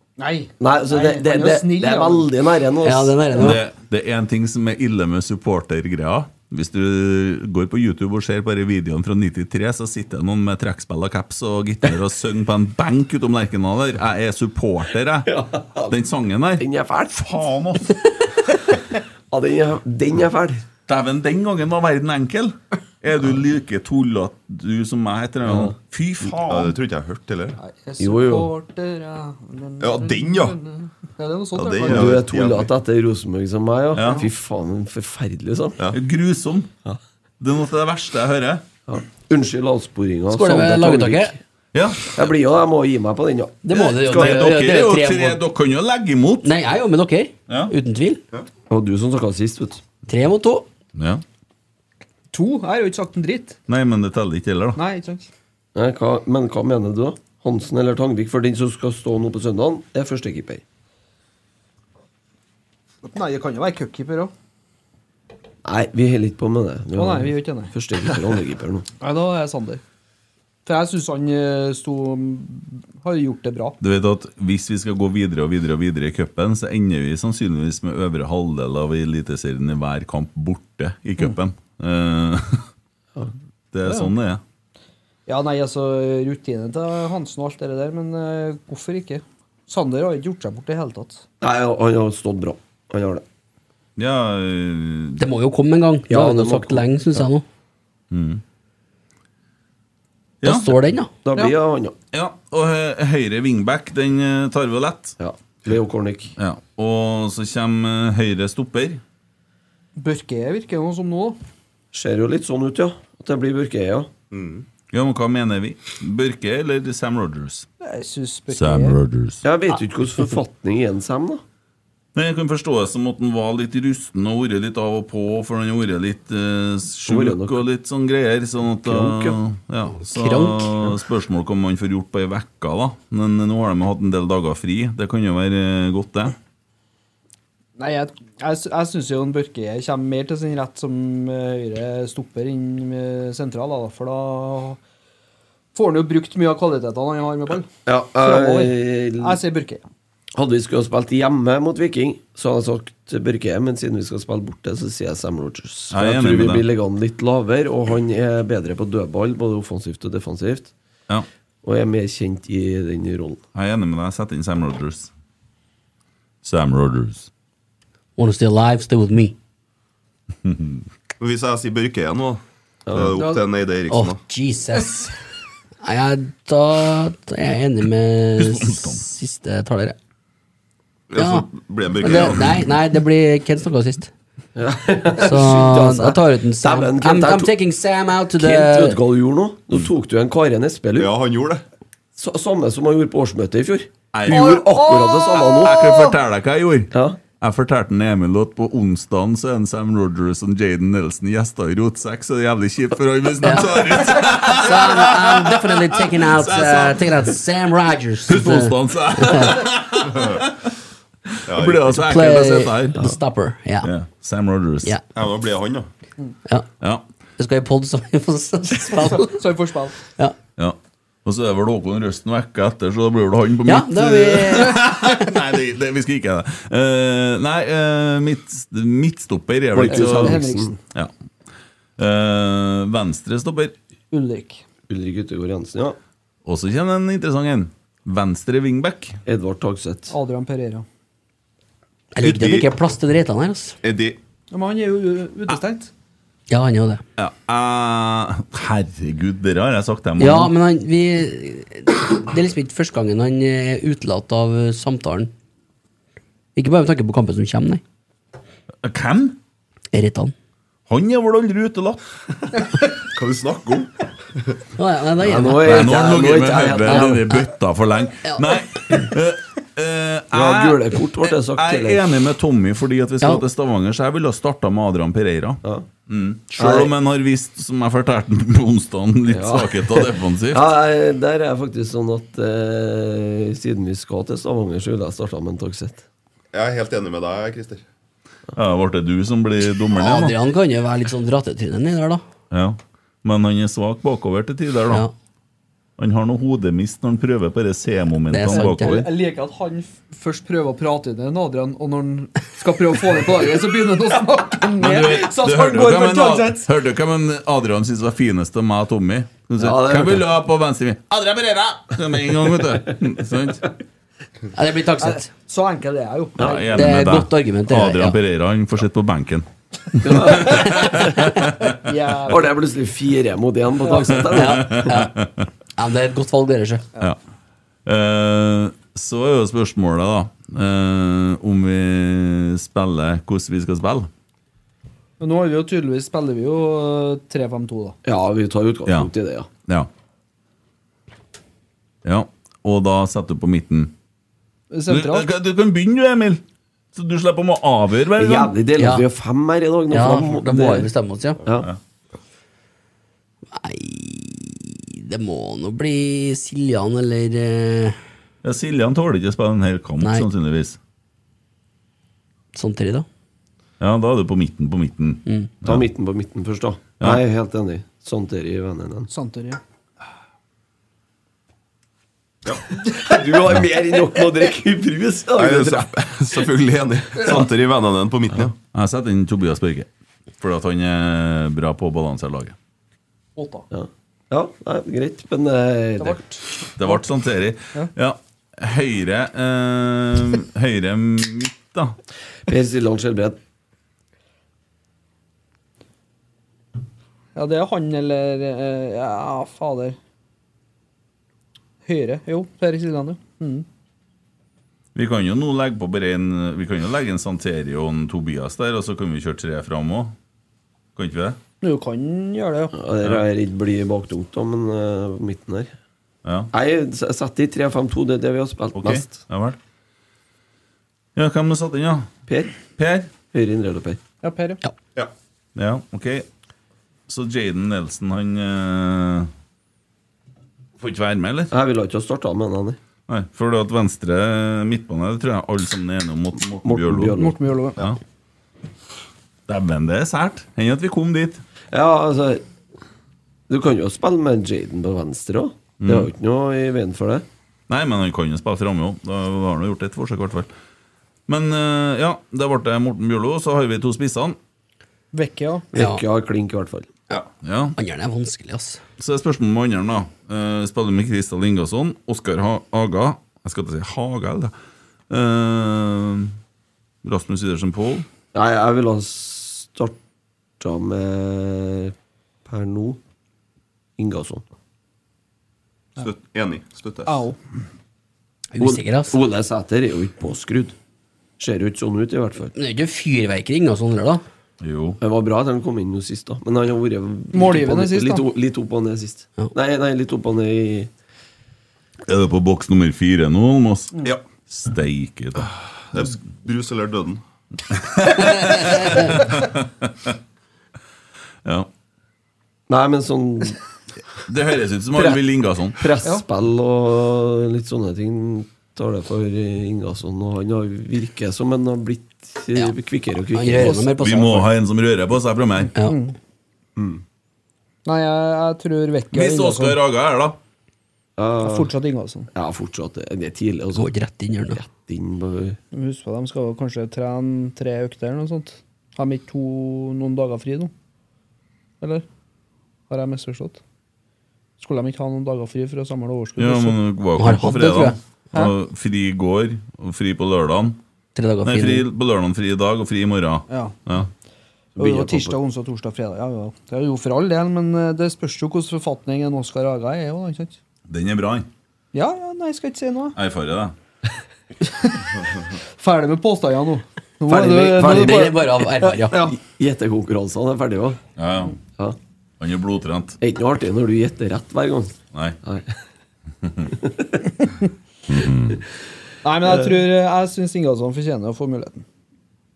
Nei. Nei, så det, det, han er jo det, snill, det er da. veldig nære nå. ass. Ja, det er nære nå. Det, det er en ting som er ille med supportergreia. Hvis du går på YouTube og ser bare videoen fra 93, så sitter det noen med trekkspill og caps og gitar og synger på en benk utom Lerkendal der. Jeg er supporter, jeg. Den sangen der. Den er fæl. Faen, ass. Ja, den er, den er fæl. Dæven, den gangen var verden enkel. Er du like tullete, du som meg, heter det? Ja. Fy faen. Ja, det tror ikke jeg har hørt heller. Jo, jo. Ja, den, ja. Ja, det er noe sånt. Ja, i hvert fall. det er- Du er tullete etter Rosenborg som meg, ja. Ja. Fy faen, en forferdelig sånn. sang. Grusom. Det er noe av det verste jeg hører. Unnskyld altså. avsporinga. Skål Sander med Tangvik. lagetaket. Ja. Jeg blir jo Jeg må gi meg på den, ja. Det må det jo. Skal Det- dere, det- det er jo tre tre, mot- dere kan jo legge imot. Nei, jeg er jo med dere. Ja. Uten tvil. Det var du som snakka sist, vet du. Tre mot to. Ja. To? Jeg har jo ikke sagt en dritt. Nei, men det teller ikke heller, da. Nei, ikke sant. Nei, hva- Men hva mener du, da? Hansen eller Tangvik? For den som skal stå nå på søndagen, er førstekeeper. Nei, det kan jo være cupkeeper òg. Nei, vi holder ikke på med det. Å, nei, vi gjør ikke det, nei. Førstekeeper og andrekeeper nå. Nei, da er jeg Sander. For jeg syns han eh, sto har gjort det bra. Du vet at Hvis vi skal gå videre og videre og videre i cupen, så ender vi sannsynligvis med øvre halvdel av Eliteserien i hver kamp borte i cupen. Eh, det er Ja. sånn det er. Ja, nei, altså rutinen til Hansen og alt det der, men eh, hvorfor ikke? Sander har ikke gjort seg bort i det hele tatt. Nei, han har stått bra. Han har det. Ja, eh, Det må jo komme en gang. Ja, det har han det jo må sagt komme. lenge, syns jeg nå. Da Mm. Ja. står den, da. Da blir det han, ja. ja og hø- høyre wingback, den eh, tar vi lett. ja. Leo Kornic. Ja. Og så kommer eh, høyre stopper. Børke virker noe som nå. Ser jo litt sånn ut, ja. At det blir Børkeøya. Ja. Ja, men hva mener vi? Børke eller Sam Rogers? Jeg synes Børke Rogers. Jeg vet jo ikke hvordan forfatning er en Sam, da. Nei, Jeg kan forstå det som at han var litt rusten og vært litt av og på, for han har vært litt eh, sjuk Vært nok. og litt sånn greier. Sånn at, Krank, ja. ja. Så Krank. spørsmålet kom han får gjort på ei uke, da. Men nå har de hatt en del dager fri. Det kan jo være eh, godt, det. Nei, jeg, jeg, sy- jeg syns jo en Børke kommer mer til sin rett som eh, høyre stopper inn med sentral, da, for da får han jo brukt mye av kvalitetene han har med ball. Ja, Fremover. eh, Jeg sier Børke. Hadde vi skulle ha spilt hjemme mot Viking, så hadde jeg sagt Børke, men siden vi skal spille borte, så sier jeg Sam Rogers. Jeg er Jeg, jeg enig tror vi med deg. blir liggende litt lavere, og han er bedre på dødball, både offensivt og defensivt, Ja, og er mer kjent i den rollen. jeg er enig med deg. Sett inn Sam Rogers. Sam Rogers. Wanna stay alive, stay with me. Men Hvis jeg sier Børke igjen nå, da er det opp til Eide Eriksen. Åh, da Jesus. Nei, jeg, da, da er jeg enig med siste taler, jeg. Ja, så blir det Men Børke det, igjen. da. nei, nei, det blir Ken snakka sist. Så altså. jeg tar ut en Sam. Dæven, Kent, I'm, jeg I'm tok- taking Sam out to Kent the Ødegaard gjorde noe. Mm. Nå tok du en Karen Espelund. Ja, han gjorde det. Sa- Samme som han gjorde på årsmøtet i fjor. Nei. Du gjorde akkurat det samme nå. Jeg kan fortelle deg hva jeg gjorde. Ja. Jeg fortalte en Emil at på onsdagen så er en Sam Rogers og Jaden Nelson gjester i Rotsekk, så det er jævlig kjipt for han hvis de tar ut. Sam. I'm definitely taking out, Sam, uh, Sam. taking out Sam Rogers. eh, Husk på onsdagen, sa jeg. Da blir det så Play ekkelt å sitte her. the stopper. Ja. Ja, Sam Rogers. Ja. Ja, da blir det han, da. ja. Ja. Vi skal i pod, så vi får spille. Så vi får spille. Ja. ja. Og så er vel Håkon Røsten vekke etter, så da blir vel han på ja, mitt da har vi eh, Nei, det, det, vi skal ikke det. Eh, nei, eh, mitt, midtstopper er vel ikke Markus så Henriksen. ja. Eh, Venstre stopper. Ulrik. Ulrik Utegård Jensen, ja. Og så kommer en interessant en. Venstre wingback. Edvard Tagseth. Adrian Pereira. Jeg liker det at det ikke er plass til Reitan her. Altså. Eddie. Ja, men han er jo u- utestengt. Ja, han er jo det. Ja, eh, herregud, dere har jeg sagt dem. Ja, men han vi, Det er liksom ikke første gangen eh, han er utelatt av eh, samtalen. Ikke bare med tanke på kampen som kommer, nei. Hvem? Eritan. Han er vel aldri utelatt? Hva du snakker om? Nei, nei, da Nei, gir nå jeg har meg. Nå han er ligget ikke med jeg- hodet Ja. nedi bøtta for lenge. Nei eh, eh, Ja, jeg- gule kort ble det sagt Jeg tidligere. er enig med Tommy, fordi at vi skal Ja. til Stavanger, så jeg ville ha starta med Adrian Pereira. Mm. Nei. Selv om han har vist, som jeg fortalte den på onsdag, litt Ja. svakhet og defensivt. Ja, jeg- der er jeg faktisk sånn at eh, siden vi skal til Stavanger, så ville jeg starta med en Togsett. Jeg er helt enig med deg, Christer. Ja, Ble det du som blir dommeren igjen, da? Adrian kan jo være litt sånn drattetryne nedi der, da. Ja. Men han er svak bakover til tider, da. Han har noe hodemist når han prøver på de C-momentene bakover. Jeg liker at han f- først prøver å prate ned en Adrian, og når han skal prøve å få det på laget, så begynner han å snakke Men ned. du, vet- Så du at han hørte jo går hva for men Ad- Togsett. hørte du hva men Adrian syntes var finest av meg og Tommy? Han sa, Ja, det hørte Hvem vil jeg. du ha på venstre ving? Adrian Pereira! Så Med en gang, vet du. Sant? Ja, det blir Togsett. Så enkel er jeg jo. Ja, jeg Det Eh, enig er med et deg. godt argument, det er- Adrian ja. Pereira han får sitte på benken. Ja. Var det plutselig fire mot én på Togsett? Ja, ja. Ja, men det er et godt valg, dere, sjø. Ja. Eh, så er jo spørsmålet, da, eh, om vi spiller hvordan vi skal spille. Men nå har vi jo tydeligvis spiller vi jo øh, 3-5-2, da. Ja, vi tar utgangspunkt i det, ja. Ja. ja. Og da setter du på midten. Du, Sentralt. du kan begynne, du, Emil. Så du slipper å må avgjøre hver gang. Jævlig deilig at vi er fem her i dag. Nå, Ja, for da må vi bestemme oss, ja. ja. Det må nå bli Siljan eller eh, Ja, Siljan tåler ikke å spille en hel kamp, Nei. sannsynligvis. sånn tre, da. Ja, da er du på midten på midten. Ta Ja. midten på midten først, da. Ja. Jeg er helt enig. Santeri i vennene. Santori. Du har mer enn nok med å drikke brus. Ja, Nei, det tror så- Selvfølgelig enig. Santer i vennene dine på midten, ja. Jeg setter inn Tobias Børge, for at han er bra på å balansere laget. Åtta. Ja, ja nei, greit, men eh, det, Det ble Santeri. Ja. Høyre eh, Høyre midt, da. Per Siljan Skjelbred. Ja, det er han eller øh, Ja, fader. Høyre. Jo, Per Siljan, ja. Mm. Vi kan jo nå legge på bare en Vi kan jo legge en Santeri og en Tobias der, og så kan vi kjøre tre fram òg. Kan ikke vi det? Du kan gjøre det, ja. Ja, det er jeg redd blir baktungt, da, men eh, på midten her. Ja. Jeg s- setter i 3-5-2, det er det vi har spilt Ok, mest. ja vel. Ja, hvem har satt inn, da? Per. Per? Høyre indreløper. Ja, Per, ja. Ja, ok. Så Jaden Nelson, han eh, Får ikke være med, eller? Jeg ville ikke ha starta med han. Nei. Nei, for det at venstre midtbane Det tror jeg alle sammen er enige om mot Morten, Bjørlo. Morten Bjørlo, ja. Dæven, det er sært. Hender at vi kom dit. Ja, altså Du kan jo spille med Jaden på venstre òg. Det er jo ikke noe i veien for det. Nei, men han kan jo spille framme òg. Da har han jo gjort et forsøk, i hvert fall. Men eh, ja, det ble det Morten Bjørlo. Så har vi to spissene. Vekke, ja. Ikke ha klink, i hvert fall. Ja. ja. Andjern er vanskelig, ass. Så er spørsmålet med andre, da. Eh, spiller med Kristian Ingasson, Oskar ha Haga Jeg skal ikke si Haga, eller? Eh, Rasmus Idersen Pål. Nei, jeg ville ha starta med per nå Ingasson. Støtt, enig. Støttes. Au. Usikker, ass. Ole Sæter er jo ikke påskrudd. Ser jo ikke sånn ut, i hvert fall. Men Det er jo ikke fyrverkeri og sånn, da. Jo. Det var bra at han kom inn nå sist, da. Men han har vært litt Målgivende opp og ned- sist, da. Litt, o- litt opp og ned sist. Nei, nei, litt opp og ned i Er det på boks nummer fire nå, Almås? Ja. Ah, Steike, da. Det er brus eller døden. Ja. Nei, men sånn Det høres ut som Arvid Ingasson. Presspill og litt sånne ting tar det for Ingasson. Og han har virker som han har blitt eh, kvikkere og kvikkere. Vi må ha en som rører på seg framme her. Mm. Nei, jeg, jeg tror Vekke Hvis Oskar Haga er da Fortsatt sånn. Ingalsson. Ja, fortsatt. Det er tidlig. altså. Går ikke rett inn i hjørnet. Rett inn på- Husk på, de skal jo kanskje trene tre økter eller noe sånt. Har de ikke to noen dager fri nå? Eller? Har jeg misforstått? Skulle de ikke ha noen dager fri for å samle overskudd? Ja, også? men du var Har jo på hatt det, tror jeg. fredag. Hæ? Og fri i går, og fri på lørdagen. Tre dager Nei, fri fri nå. på lørdagen, fri i dag og fri i morgen. Ja. ja. Jo, jo, tirsdag, onsdag, torsdag, fredag. Ja, ja. Det er jo for all del, men eh, det spørs jo hvordan forfatningen Oskar Haga er. Jo, da, ikke sant? Den er bra, den. Ja, ja, nei, skal ikke si noe. Jeg erfarer det. Ferdig med påstandene nå. Nå Ferdig er med- det- nå ferdig er med- det bare av erfaring, ja. Gjettekonkurransene er ferdige òg. Ja, ja. Han er blodtrent. Det er ikke noe artig når du gjetter rett hver gang. Nei. Nei, men Eh. jeg tror Jeg syns Ingalsson fortjener å få muligheten.